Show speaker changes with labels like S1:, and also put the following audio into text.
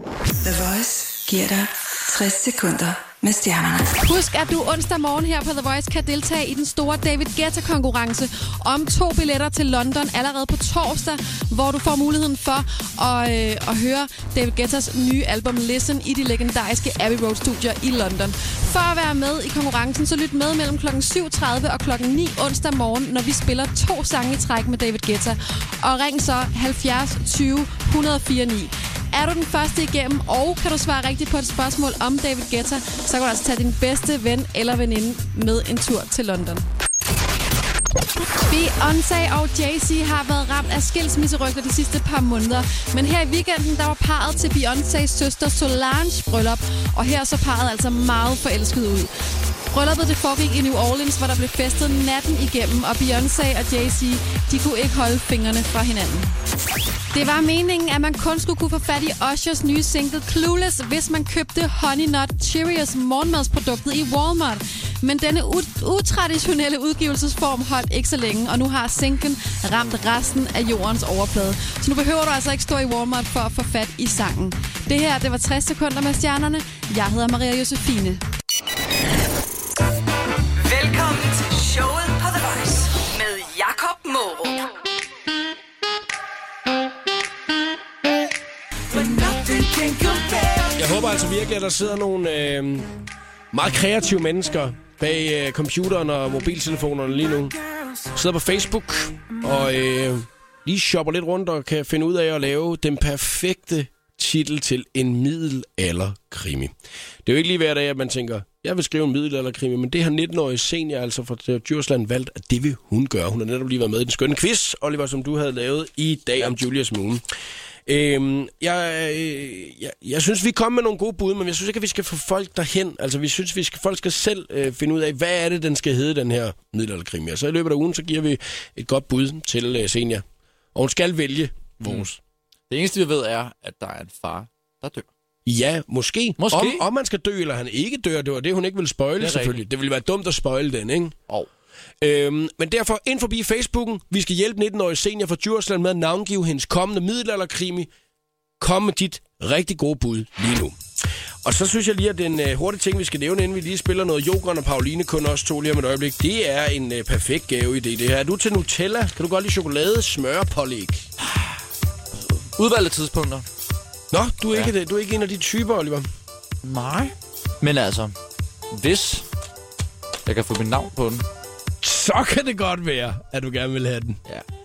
S1: The Voice giver dig 60 sekunder med stjernerne.
S2: Husk, at du onsdag morgen her på The Voice kan deltage i den store David Guetta-konkurrence om to billetter til London allerede på torsdag, hvor du får muligheden for at, øh, at høre David Guettas nye album Listen i de legendariske Abbey Road Studier i London. For at være med i konkurrencen, så lyt med mellem kl. 7.30 og kl. 9 onsdag morgen, når vi spiller to sange i træk med David Guetta. Og ring så 70 20 104 9. Er du den første igennem, og kan du svare rigtigt på et spørgsmål om David Guetta, så kan du altså tage din bedste ven eller veninde med en tur til London. Beyoncé og Jay-Z har været ramt af skilsmisserygter de sidste par måneder. Men her i weekenden, der var parret til Beyoncé's søster Solange bryllup. Og her så parret altså meget forelsket ud. Brylluppet det foregik i New Orleans, hvor der blev festet natten igennem, og Beyoncé og Jay-Z, de kunne ikke holde fingrene fra hinanden. Det var meningen, at man kun skulle kunne få fat i Ushers nye single Clueless, hvis man købte Honey Nut Cheerios morgenmadsproduktet i Walmart. Men denne ut- utraditionelle udgivelsesform holdt ikke så længe, og nu har singlen ramt resten af jordens overflade. Så nu behøver du altså ikke stå i Walmart for at få fat i sangen. Det her, det var 60 sekunder med stjernerne. Jeg hedder Maria Josefine.
S3: Velkommen til showet på The Voice med Jakob Morup.
S4: Jeg håber altså virkelig, at der sidder nogle øh, meget kreative mennesker bag øh, computeren og mobiltelefonerne lige nu. Sidder på Facebook og øh, lige shopper lidt rundt og kan finde ud af at lave den perfekte titel til en middelalderkrimi. Det er jo ikke lige hver dag, at man tænker, jeg vil skrive en middelalderkrimi, men det har 19-årige senior altså fra øh, Djursland valgt, at det vil hun gøre. Hun har netop lige været med i den skønne quiz, Oliver, som du havde lavet i dag om Julius Moon. Øhm, jeg, øh, jeg, jeg synes, vi kom med nogle gode bud, men jeg synes ikke, at vi skal få folk derhen. Altså, vi synes, vi skal, folk skal selv øh, finde ud af, hvad er det, den skal hedde, den her middelalderkrimi. Og så i løbet af ugen, så giver vi et godt bud til øh, Senior. Og hun skal vælge
S5: Mm.
S4: vores.
S5: Det eneste, vi ved, er, at der er en far, der dør.
S4: Ja, måske.
S5: Måske.
S4: Om, om man skal dø, eller han ikke dør, det var det, hun ikke ville
S5: Det
S4: spøjle,
S5: er
S4: selvfølgelig. Det ville være dumt at spøjle den, ikke?
S5: Og
S4: Øhm, men derfor ind forbi Facebooken. Vi skal hjælpe 19-årige senior fra Djursland med at navngive hendes kommende middelalderkrimi. Kom med dit rigtig gode bud lige nu. Og så synes jeg lige, at den øh, hurtige ting, vi skal nævne, inden vi lige spiller noget Jokeren og Pauline, kun også to lige om et øjeblik, det er en øh, perfekt gaveidé, det her. Er du til Nutella? Kan du godt lide chokolade, smør og pålæg?
S5: udvalgte tidspunkter.
S4: Nå, du er, ja. ikke, det. du er ikke en af de typer, Oliver.
S5: Nej. Men altså, hvis jeg kan få mit navn på den.
S4: Så kan det godt være, at du gerne vil have den.
S5: Ja.